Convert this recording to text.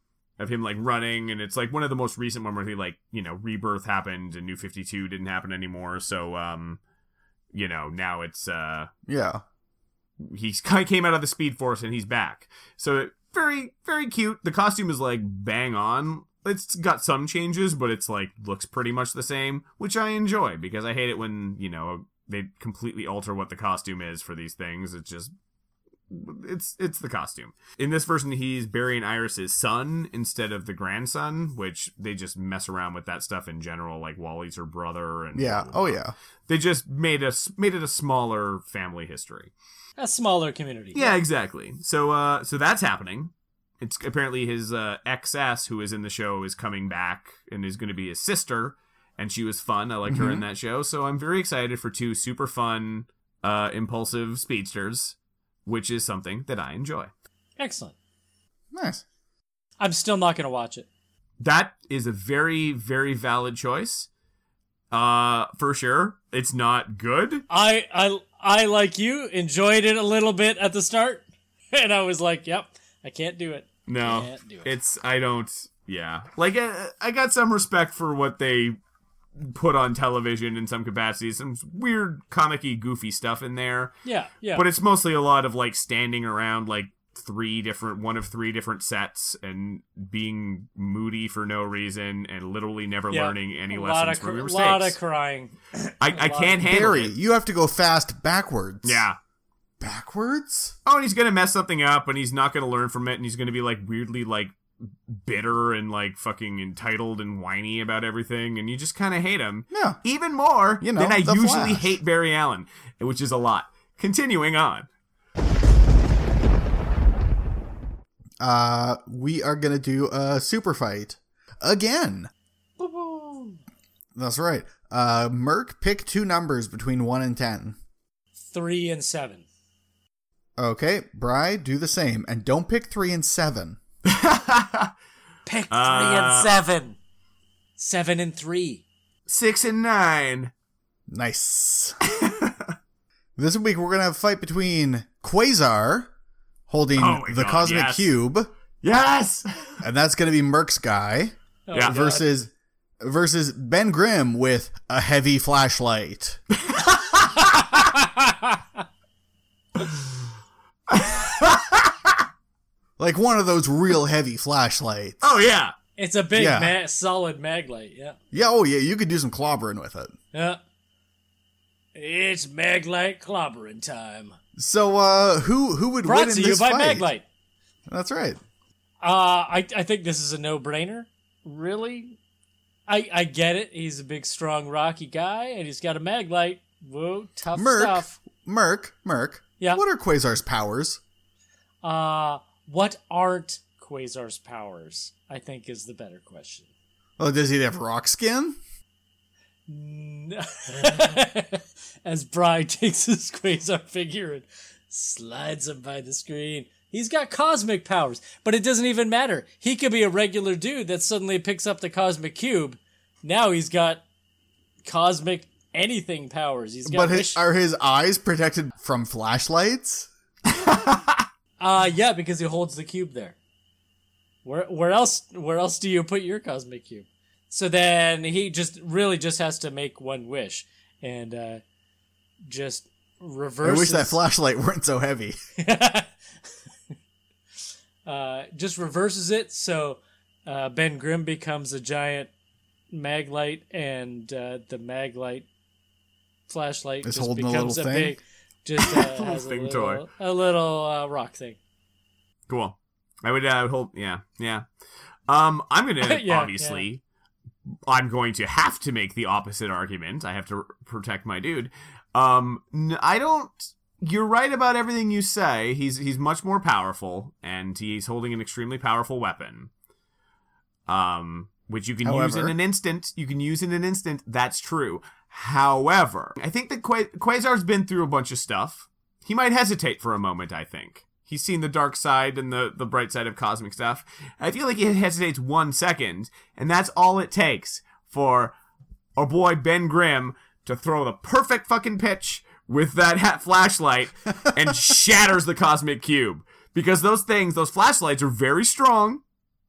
of him like running, and it's like one of the most recent one where he like you know rebirth happened and New Fifty Two didn't happen anymore. So um, you know now it's uh Yeah, he's kind of came out of the Speed Force and he's back. So very very cute. The costume is like bang on. It's got some changes, but it's like looks pretty much the same, which I enjoy because I hate it when you know they completely alter what the costume is for these things. It's just it's it's the costume. In this version, he's burying Iris's son instead of the grandson, which they just mess around with that stuff in general, like Wally's her brother and yeah, oh yeah. They just made us made it a smaller family history. A smaller community. Yeah, exactly. So uh so that's happening. It's apparently his uh ex ass who is in the show is coming back and is gonna be his sister, and she was fun. I liked her in that show, so I'm very excited for two super fun, uh impulsive speedsters, which is something that I enjoy. excellent. Nice. I'm still not gonna watch it. That is a very, very valid choice. Uh for sure. It's not good. I I I like you enjoyed it a little bit at the start, and I was like, "Yep, I can't do it." No, Can't do it. it's I don't. Yeah, like uh, I got some respect for what they put on television in some capacities. Some weird, comic-y, goofy stuff in there, Yeah, yeah. but it's mostly a lot of like standing around like three different one of three different sets and being moody for no reason and literally never Yeah. learning any a lot lessons of, from cr- your lot of mistakes. crying. I, I can't handle Barry, it. you have to go fast backwards. Yeah, backwards? oh, and he's gonna mess something up, and he's not gonna learn from it, and he's gonna be like weirdly like bitter and like fucking entitled and whiny about everything, and you just kind of hate him Yeah. even more You know, than I The usually Flash. hate Barry Allen, which is a lot. Continuing on, Uh, we are gonna do a super fight again. That's right. Uh, Merc, pick two numbers between one and ten. Three and seven. Okay, Bry, do the same, and don't pick three and seven. Pick three Ah. Uh, and seven. Seven and three. six and nine. Nice. this week we're gonna have a fight between Quasar, holding Oh my the God, cosmic yes. cube, Yes. and that's gonna be Merc's guy Oh, Yeah. God. versus versus Ben Grimm with a heavy flashlight. like one of those real heavy flashlights. Oh yeah. It's a big, Yeah. ma- solid maglite. Yeah. Yeah, oh yeah, you could do some clobbering with it. Yeah. It's maglite clobbering time. So uh who who would Brought win in to you this by fight? maglite. That's right. Uh, I I think this is a no brainer. Really, I I get it. He's a big, strong, rocky guy, and he's got a maglite. Whoa, tough Merc, stuff. Merc, Merc. Yeah. What are Quasar's powers? Uh, what aren't Quasar's powers? I think is the better question. Oh, does he have rock skin? N- Mm. As Bry takes his Quasar figure and slides him by the screen. He's got cosmic powers, but it doesn't even matter. He could be a regular dude that suddenly picks up the cosmic cube. Now he's got cosmic anything powers. He's got But his, wish- are his eyes protected from flashlights? uh yeah, because he holds the cube there. Where where else where else do you put your cosmic cube? So then he just really just has to make one wish and uh just reverse I wish that flashlight weren't so heavy. uh, just reverses it so uh, Ben Grimm becomes a giant maglite and uh, the maglite flashlight Is just holding a becomes a, little thing? big just uh, has a thing little, toy. a little uh, rock thing. Cool. I would, uh, I would hold. Yeah, yeah. Um, I'm gonna Yeah, obviously. I'm going to have to make the opposite argument. I have to r- protect my dude. Um, n- I don't. You're right about everything you say. He's he's much more powerful, and he's holding an extremely powerful weapon. Um, which you can use in However- an instant. You can use in an instant. That's true. However, I think that Qua- Quasar's been through a bunch of stuff. He might hesitate for a moment, I think. He's seen the dark side and the, the bright side of cosmic stuff. I feel like he hesitates one second, and that's all it takes for our boy Ben Grimm to throw the perfect fucking pitch with that hat flashlight and shatters the cosmic cube. Because those things, those flashlights are very strong,